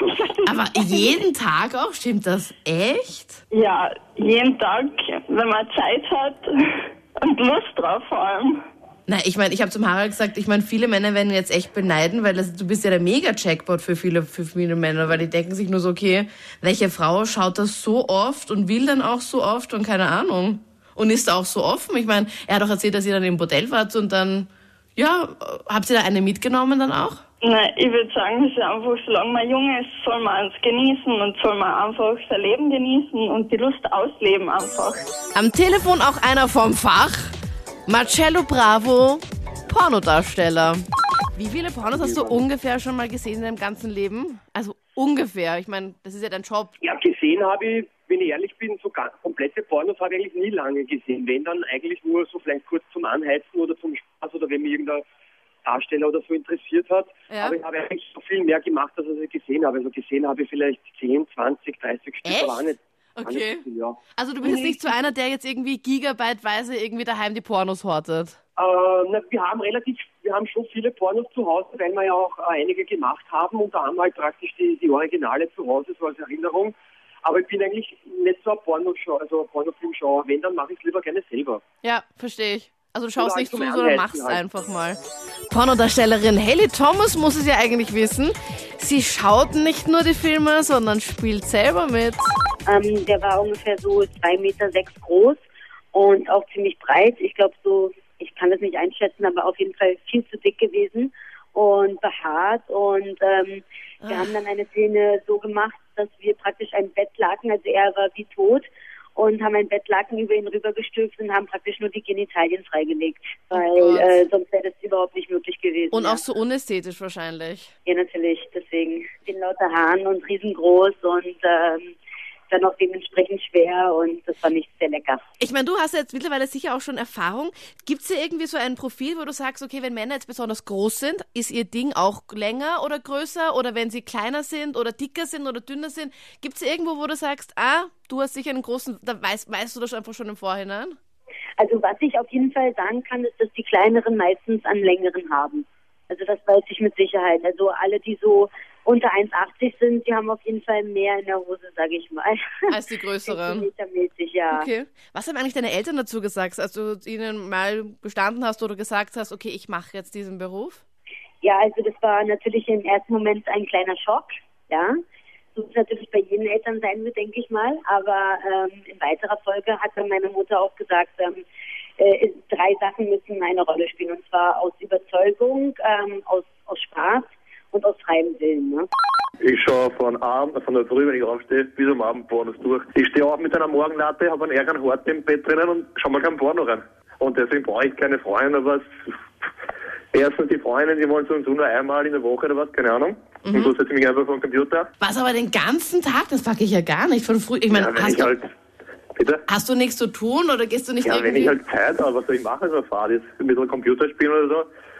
Aber jeden Tag auch? Stimmt das echt? Ja, jeden Tag, wenn man Zeit hat und Lust drauf vor allem. Na, ich meine, ich habe zum Harald gesagt, ich meine, viele Männer werden jetzt echt beneiden, weil das, du bist ja der Mega-Checkpot für viele, für viele Männer, weil die denken sich nur so, okay, welche Frau schaut das so oft und will dann auch so oft und keine Ahnung. Und ist auch so offen. Ich meine, er hat doch erzählt, dass ihr dann im Bordell wart und dann, ja, habt ihr da eine mitgenommen dann auch? Nein, ich würde sagen, es ist einfach, solange man jung ist, soll man es genießen und soll man einfach sein Leben genießen und die Lust ausleben einfach. Am Telefon auch einer vom Fach. Marcello Bravo, Pornodarsteller. Wie viele Pornos hast du ungefähr schon mal gesehen in deinem ganzen Leben? Also ungefähr. Ich meine, das ist ja dein Job. Ja, gesehen habe ich, wenn ich ehrlich bin, so ganz komplette Pornos habe ich eigentlich nie lange gesehen. Wenn dann eigentlich nur so vielleicht kurz zum Anheizen oder zum Spaß oder wenn mich irgendein Darsteller oder so interessiert hat. Ja. Aber ich habe eigentlich so viel mehr gemacht, als ich gesehen habe. Also gesehen habe ich vielleicht 10, 20, 30 Stück. Echt? aber auch nicht- auch nicht Okay. so viel, ja. Also du bist jetzt nicht so einer, der jetzt irgendwie gigabyteweise irgendwie daheim die Pornos hortet. Äh, na, wir haben relativ, wir haben schon viele Pornos zu Hause, weil wir ja auch äh, einige gemacht haben und da haben wir halt praktisch die, die Originale zu Hause, so als Erinnerung. Aber ich bin eigentlich nicht so ein Pornoschauer, also ein Pornofilmschauer. Wenn, dann mache ich es lieber gerne selber. Ja, verstehe ich. Also du schaust Oder nicht zu, zum sondern Anheizen machst halt. einfach mal. Pornodarstellerin Haley Thomas muss es ja eigentlich wissen. Sie schaut nicht nur die Filme, sondern spielt selber mit. Ähm, der war ungefähr so 2,6 Meter sechs groß und auch ziemlich breit. Ich glaube so, ich kann das nicht einschätzen, aber auf jeden Fall viel zu dick gewesen und behaart. Und ähm, Ah. wir haben dann eine Szene so gemacht, dass wir praktisch ein Bettlaken, also er war wie tot, und haben ein Bettlaken über ihn rübergestülpt und haben praktisch nur die Genitalien freigelegt, weil Oh Gott. äh, sonst wäre das überhaupt nicht möglich gewesen. Und ja. auch so unästhetisch wahrscheinlich. Ja, natürlich. Deswegen den lauter Haaren und riesengroß und ähm, dann auch dementsprechend schwer und das war nicht sehr lecker. Ich meine, du hast ja jetzt mittlerweile sicher auch schon Erfahrung. Gibt es hier irgendwie so ein Profil, wo du sagst, okay, wenn Männer jetzt besonders groß sind, ist ihr Ding auch länger oder größer? Oder wenn sie kleiner sind oder dicker sind oder dünner sind? Gibt es irgendwo, wo du sagst, ah, du hast sicher einen großen, da weißt, weißt du das einfach schon im Vorhinein? Also was ich auf jeden Fall sagen kann, ist, dass die kleineren meistens an längeren haben. Also das weiß ich mit Sicherheit. Also alle, die so unter 1,80 sind, die haben auf jeden Fall mehr in der Hose, sage ich mal. Als die größeren. Zentimetermäßig, ja. Okay. Was haben eigentlich deine Eltern dazu gesagt, als du ihnen mal gestanden hast oder gesagt hast, okay, ich mache jetzt diesen Beruf? Ja, also das war natürlich im ersten Moment ein kleiner Schock, ja. So es natürlich bei jedem Eltern sein wird, denke ich mal. Aber ähm, in weiterer Folge hat dann meine Mutter auch gesagt, ähm, äh, drei Sachen müssen eine Rolle spielen. Und zwar aus Überzeugung, ähm, aus, aus Spaß und aus freiem Willen. Ne? Ich schaue von Abend, von der Früh, wenn ich aufstehe, bis am Abend Pornos durch. Ich stehe auf mit einer Morgenlatte, habe einen ärgeren Hort im Bett drinnen und schau mal kein Porno rein. Und deswegen brauche ich keine Freundin, aber es, erstens die Freundin, die wollen sowieso nur einmal in der Woche oder was, keine Ahnung. Mhm. Und so setze ich mich einfach vor den Computer. Was aber den ganzen Tag? Das packe ich ja gar nicht. Von früh. Ich meine, ja, wenn hast, ich du, halt, bitte? hast du nichts zu tun oder gehst du nicht Ja, wenn halt irgendwie? ich halt Zeit habe, was soll ich machen, so fahre jetzt mit einem Computer spielen oder so.